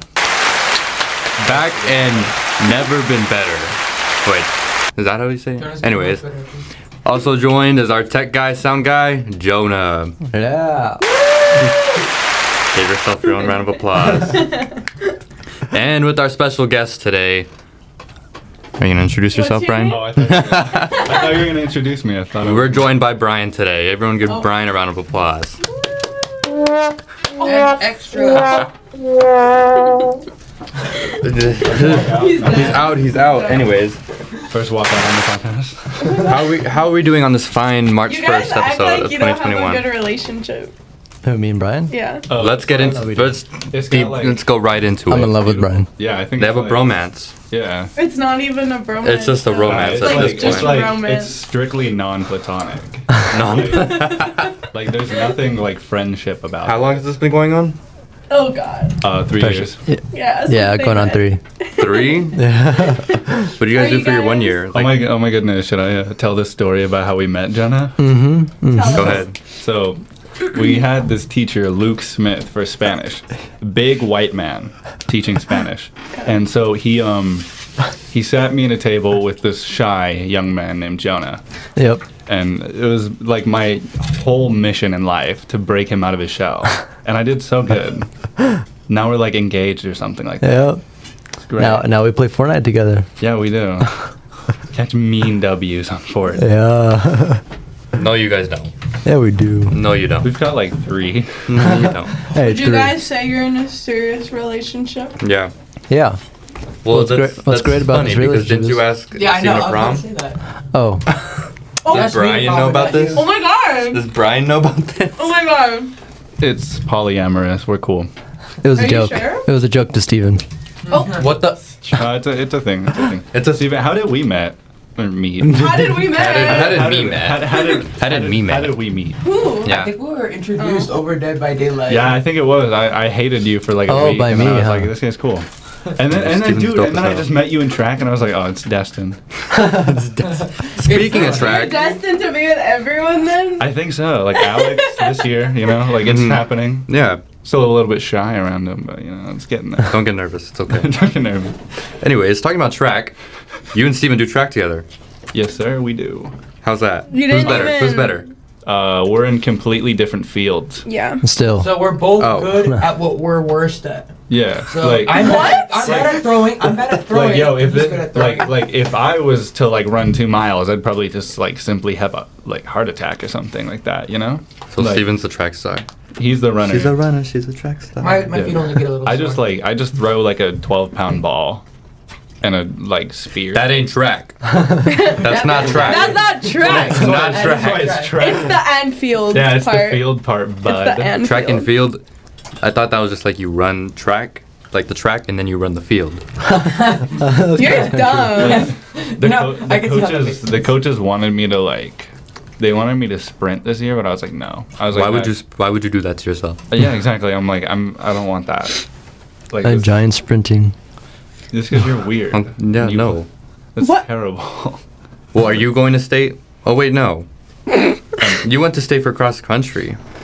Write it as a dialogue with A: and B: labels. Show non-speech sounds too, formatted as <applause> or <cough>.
A: Back and never been better. Wait, is that how you say it? Anyways, also joined is our tech guy, sound guy, Jonah.
B: Yeah.
A: Give yourself your own round of applause. and with our special guest today, are you gonna introduce
C: What's
A: yourself,
C: your
A: Brian?
C: name?
D: Oh, I thought, you were gonna,
A: <laughs>
D: I thought you were gonna introduce me. I thought I
A: We're
D: was.
A: joined by Brian today. Everyone, give
C: Oh.
A: Brian a round of applause.
C: <laughs>
E: and extra.
A: <laughs>
C: He's
A: He's
C: there.
A: out. He's out. Anyways,
D: first walk out on the podcast.
A: how are we how are we doing on this fine March
C: You guys
A: first
C: act
A: episode
C: like
A: of Oh.
C: you don't have a good
A: 2021?
C: relationship.
B: Who, me and Brian?
C: Yeah.
A: <laughs>
D: Oh,
A: Let's get into
B: no, we
A: let's
D: It's got,
A: deep,
D: like-
A: let's go right into
B: I'm
A: it.
B: in love with Brian.
D: Yeah, I think
A: They have a
D: it's like-
C: <laughs>
A: bromance.
D: Yeah.
C: It's not even a bromance.
A: It's just a
C: though.
A: romance
D: it's
A: at
D: like,
A: this
D: it's
A: point.
D: just like
C: romance.
D: it's strictly non-platonic.
A: No.
D: Like there's nothing like friendship
A: <laughs>
D: about.
A: how long has this been going on?
C: oh god.
D: it. Uh, three
B: Pressure.
D: years.
C: Yeah.
B: Yeah,
C: something
B: going on
C: that-
B: three.
A: Three.
B: <laughs> Yeah.
A: What do you guys
C: Are
A: do
C: you
A: for your one
C: guys-
A: year?
D: Oh
A: Like,
D: my, oh my goodness! Should I uh, tell this story about how we met Jenna?
C: Tell
A: go
C: us.
A: ahead.
D: So, we had this teacher, Luke Smith, for Spanish. Big white man teaching Spanish. And so he um he sat me at a table with this shy young man named Jonah.
B: yep.
D: And it was like my whole mission in life to break him out of his shell. And I did so good. Now we're like engaged or something like that.
B: Yep.
D: It's great.
B: Now, now we play Fortnite together.
D: yeah, we do. Catch mean W's on Fort.
B: Yeah. <laughs>
A: No, you guys don't.
B: yeah, we do.
A: No, you don't.
C: <laughs>
D: We've got like three.
A: No, you don't.
B: Hey,
C: Would you
B: three.
C: guys say you're in a serious relationship?
A: Yeah.
B: Yeah.
A: Well,
B: What's
A: that's,
B: great- what's
A: that's
B: great about
A: funny
B: this
A: because didn't you ask
B: relationship
E: Yeah, I know. I
A: Stephen
E: was
A: Brom?
E: gonna say that.
B: Oh.
C: Oh,
A: Does
E: That's me,
A: Brian know
E: Bob,
A: about
E: not
A: this?
C: oh my god.
A: Does Brian know about this?
C: Oh my god.
D: It's polyamorous. We're cool.
B: It was
C: Are
B: a
C: you
B: joke.
C: sure?
B: It was a joke to Steven.
C: Oh,
A: What the?
D: Uh, it's a it's a thing. It's a thing.
A: It's a-
D: Steven, how did we met or meet?
C: how did we
A: did-
C: meet?
A: how did-
D: How
A: me met.
D: How, how did how
A: did me
D: How
A: met.
D: did we meet?
C: Who?
E: I
A: <laughs> Yeah.
E: think we were introduced over Dead by Daylight.
D: Yeah, I think it was. I, I hated you for like a
B: Oh,
D: week,
B: by
D: and
B: me,
D: I was
B: huh?
D: like, this guy's cool. And then and then
A: Steven's
D: dude,
A: dope
D: and then
A: as
D: I
A: hell.
D: just met you in track, and I was like, oh, it's destined.
A: Speaking of
E: It's-
C: You're
A: track,
C: destined to be with everyone then?
D: I think so. Like
A: <laughs>
D: Alex this year, you know, like it's
A: Mhm.
D: happening.
A: yeah.
D: Still a little bit shy around him, but you know, it's getting there. <laughs>
A: Don't get nervous. It's <laughs> okay.
D: Talking nervous.
A: Anyways, talking about track, you and Steven do track together.
D: Yes, sir, we do.
A: How's that?
C: You
A: Who's
C: didn't
A: better?
C: even-
A: Who's better?
D: Uh, we're in completely different fields.
C: yeah.
B: Still.
E: So we're both
A: Oh. <laughs>
E: good at what we're worst at.
D: Yeah,
E: So
D: like
E: I'm
C: What?
E: Bad, I'm bad at throwing. I'm bad at throwing.
A: Oh,
D: like yo if
E: He's
D: it,
E: good at throwing.
D: like like if i was to like run two miles i'd probably just like simply have a like heart attack or something like that you know
A: So
D: Like-
A: Steven's the track star.
D: he's the runner
A: runner. She's a track star.
E: my, my feet
D: yeah.
E: only get a little.
D: i just
E: sore.
D: like i just throw like a 12 pound ball and a like spear
A: That ain't track. <laughs> That's not track.
C: That's not track.
A: That's not
E: That's
A: track.
E: why
D: It's
E: It's
D: track.
C: It's the Anfield
D: <laughs> yeah it's
C: part.
D: the field part bud
C: It's the Anfield.
A: Track and field. I thought that was just like you run track, like the track, and then you run the field.
C: You're dumb.
D: the,
E: No,
D: co-
E: I
D: the
E: can see how that
D: coaches
E: makes
D: the coaches wanted me to like they wanted me to sprint this year but i was like no i was like
A: Why would
D: "No."
A: you? sp- Why would you do that to yourself?
D: yeah exactly i'm like i'm i don't want that like
B: A
D: this-
B: giant sprinting.
D: Just because you're weird.
A: Um, yeah,
D: You-
A: no.
D: That's
C: What?
D: terrible. <laughs>
A: Well, are you going to state? Oh wait,
C: <laughs>
A: no. Um, you went to state for cross country.